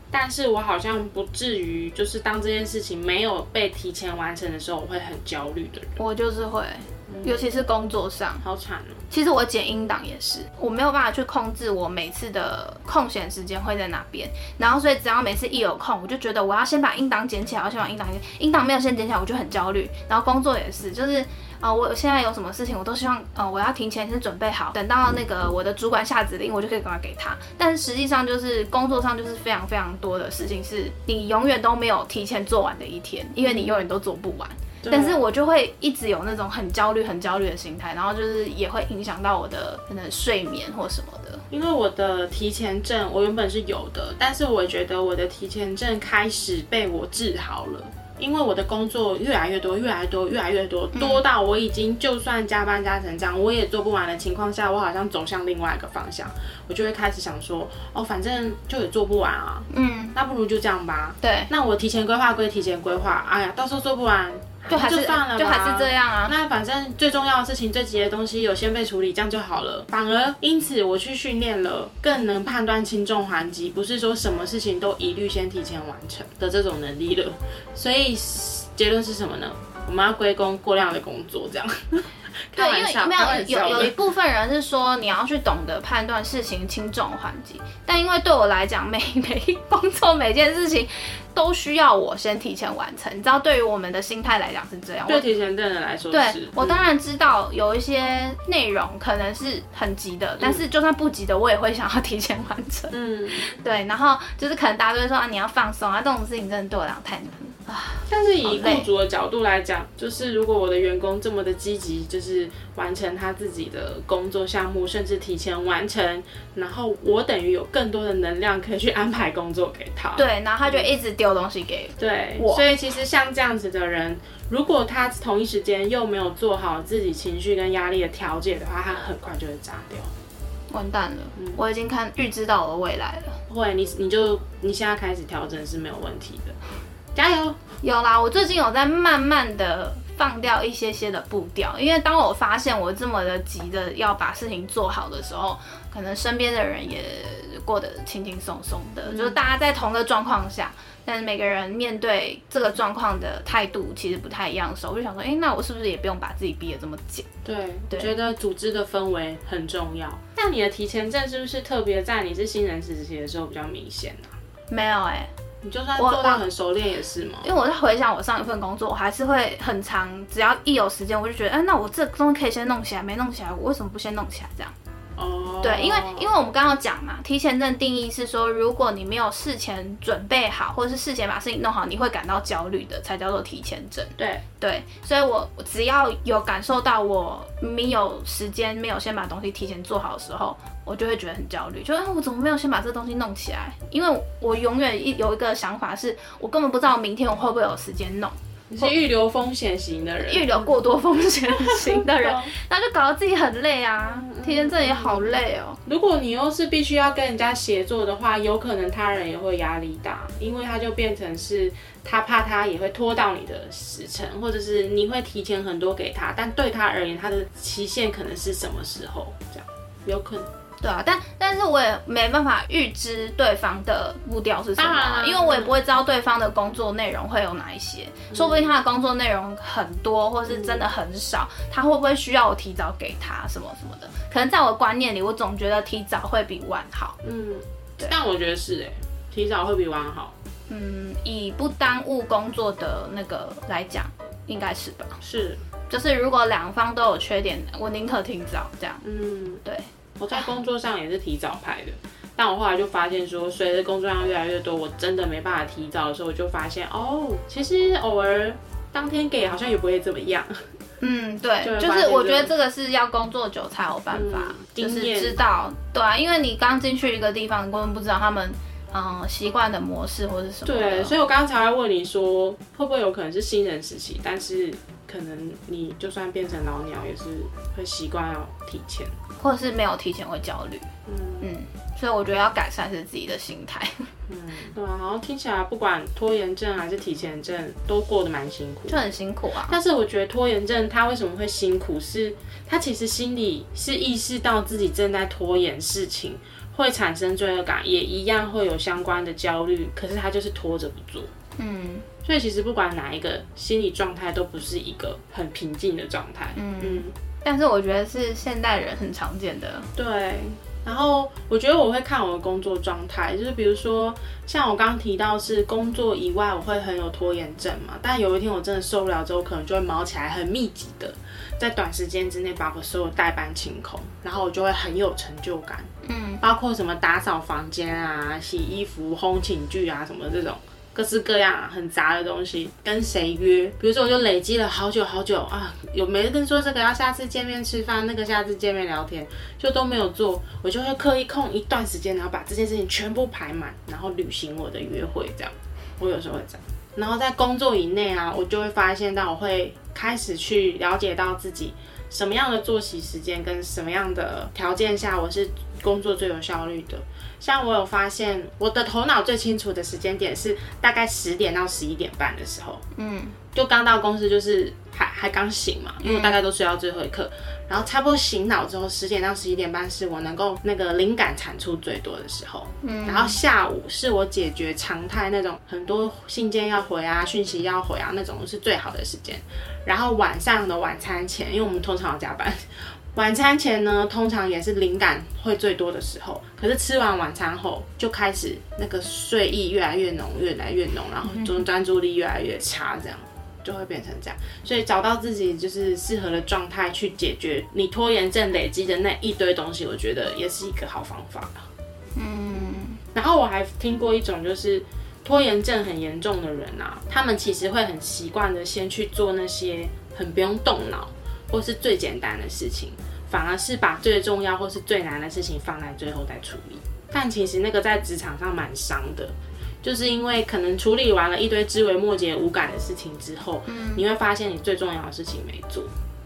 但是我好像不至于，就是当这件事情没有被提前完成的时候，我会很焦虑的人，我就是会，尤其是工作上。好惨哦。其实我剪音档也是，我没有办法去控制我每次的空闲时间会在哪边，然后所以只要每次一有空，我就觉得我要先把音档剪起来，我要先把音档剪，音档没有先剪起来，我就很焦虑。然后工作也是，就是啊、呃我现在有什么事情，我都希望呃，我要提前先准备好，等到那个我的主管下指令，我就可以赶快给他。但是实际上就是工作上就是非常非常多的事情，是你永远都没有提前做完的一天，因为你永远都做不完。对但是我就会一直有那种很焦虑、很焦虑的心态，然后就是也会影响到我的可能睡眠或什么的。因为我的提前症，我原本是有的，但是我觉得我的提前症开始被我治好了。因为我的工作越来越多，越来越多，越来越多，嗯多到我已经就算加班加成这样，我也做不完的情况下，我好像走向另外一个方向，我就会开始想说，哦，反正就也做不完啊，嗯，那不如就这样吧。对，那我提前规划归提前规划，哎呀，到时候做不完，就还是就算了吧就还是这样啊。那反正最重要的事情、最急的东西有先被处理，这样就好了。反而因此我去训练了，更能判断轻重缓急，不是说什么事情都一律先提前完成的这种能力了。所以结论是什么呢？我们要归功过量的工作，这样。对， 开因玩笑为没开玩有笑有有的一部分人是说你要去懂得判断事情轻重缓急，但因为对我来讲， 每每一工作每件事情都需要我先提前完成。你知道，对于我们的心态来讲是这样。我对提前症人来说对是，我当然知道有一些内容可能是很急的，但是就算不急的，我也会想要提前完成。嗯，对，然后就是可能大家都会说啊，你要放松啊，这种事情真的对我来讲太难了。但是以好累雇主的角度来讲，就是如果我的员工这么的积极，就是完成他自己的工作项目，甚至提前完成，然后我等于有更多的能量可以去安排工作给他。对，然后他就一直丢东西给对我所以其实像这样子的人，如果他同一时间又没有做好自己情绪跟压力的调节的话，他很快就会炸掉。我，完蛋了，我已经看预知到我的未来了。会，你你就你现在开始调整是没有问题的，加油！有啦，我最近有在慢慢的放掉一些些的步调，因为当我发现我这么的急着要把事情做好的时候，可能身边的人也过得轻轻松松的，就是大家在同个状况下，但是每个人面对这个状况的态度其实不太一样的时候，我就想说，哎、那我是不是也不用把自己逼得这么紧？对，我觉得组织的氛围很重要。那你的提前证是不是特别在你是新人时期的时候比较明显呢、没有哎、你就算做到很熟练也是吗？因为我在回想我上一份工作，我还是会很长，只要一有时间，我就觉得，哎、那我这个东西可以先弄起来，没弄起来，我为什么不先弄起来？这样。哦，对，因为因为我们刚刚有讲嘛，提前证定义是说，如果你没有事前准备好，或者是事前把事情弄好，你会感到焦虑的，才叫做提前证。对，对，所以我只要有感受到哎我没有时间，没有先把东西提前做好的时候，我就会觉得很焦虑，就是、啊我怎么没有先把这东西弄起来？因为我永远一有一个想法是，我根本不知道明天我会不会有时间弄，你是预留风险型的人，预留过多风险型 的人，那就搞得自己很累啊，嗯提前证也好累哦。如果你又是必须要跟人家协作的话，有可能他人也会压力大，因为他就变成是他怕他也会拖到你的时辰，或者是你会提前很多给他，但对他而言，他的期限可能是什么时候？这样有可能。对啊，但但是我也没办法预知对方的步调是什么当然啊、啊因为我也不会知道对方的工作内容会有哪一些，嗯说不定他的工作内容很多，或是真的很少，他会不会需要我提早给他什么什么的？可能在我的观念里，我总觉得提早会比晚好。嗯，但我觉得是哎、提早会比晚好。嗯，以不耽误工作的那个来讲，应该哦是吧？是，就是如果两方都有缺点，我宁可提早这样。嗯，对，我在工作上也是提早派的，但我后来就发现说，随着工作量越来越多，我真的没办法提早的时候，我就发现哦，其实偶尔当天给好像也不会怎么样。嗯，对，就会就发是现我这觉得个这个是要工作久才有办法，嗯就经是验知道，对啊，因为你刚进去一个地方，你根本不知道他们嗯习惯的模式或是什么的。对，所以我刚才会问你说，会不会有可能是新人时期，但是可能你就算变成老鸟，也是会习惯要提前。或者是没有提前会焦虑，嗯嗯，所以我觉得要改善是自己的心态。 嗯，对啊，好像听起来不管拖延症还是提前症，都过得蛮辛苦的就很辛苦啊。但是我觉得拖延症他为什么会辛苦是，他其实心里是意识到自己正在拖延事情，会产生罪恶感，也一样会有相关的焦虑，可是他就是拖着不做。嗯，所以其实不管哪一个心理状态，都不是一个很平静的状态。嗯嗯，但是我觉得是现代人很常见的，对。然后我觉得我会看我的工作状态，就是比如说像我刚刚提到是工作以外，我会很有拖延症嘛。但有一天我真的受不了之后，我可能就会毛起来，很密集的在短时间之内把我所有代班清空，然后我就会很有成就感。嗯，包括什么打扫房间啊、洗衣服、烘寝具啊什么这种。各式各样、啊、很杂的东西，跟谁约？比如说，我就累积了好久好久啊，有没跟说这个要下次见面吃饭，那个下次见面聊天，就都没有做，我就会刻意空一段时间，然后把这件事情全部排满，然后履行我的约会，这样。我有时候会这样。然后在工作以内啊，我就会发现到，我会开始去了解到自己什么样的作息时间跟什么样的条件下，我是工作最有效率的。像我有发现，我的头脑最清楚的时间点是大概十点到十一点半的时候。嗯，就刚到公司，就是还还刚醒嘛，嗯因为我大概都睡到最后一刻，然后差不多醒脑之后，十点到十一点半是我能够那个灵感产出最多的时候，嗯，然后下午是我解决常态那种很多信件要回啊、讯息要回啊那种是最好的时间，然后晚上的晚餐前，因为我们通常要加班。 晚餐前呢，通常也是灵感会最多的时候。可是吃完晚餐后，就开始那个睡意越来越浓，越来越浓，然后专专注力越来越差，这样就会变成这样。所以找到自己就是适合的状态去解决你拖延症累积的那一堆东西，我觉得也是一个好方法。嗯，然后我还听过一种就是。拖延症很严重的人啊，他们其实会很习惯的先去做那些很不用动脑或是最简单的事情，反而是把最重要或是最难的事情放在最后再处理。但其实那个在职场上蛮伤的，就是因为可能处理完了一堆枝微末节无感的事情之后，你会发现你最重要的事情没做。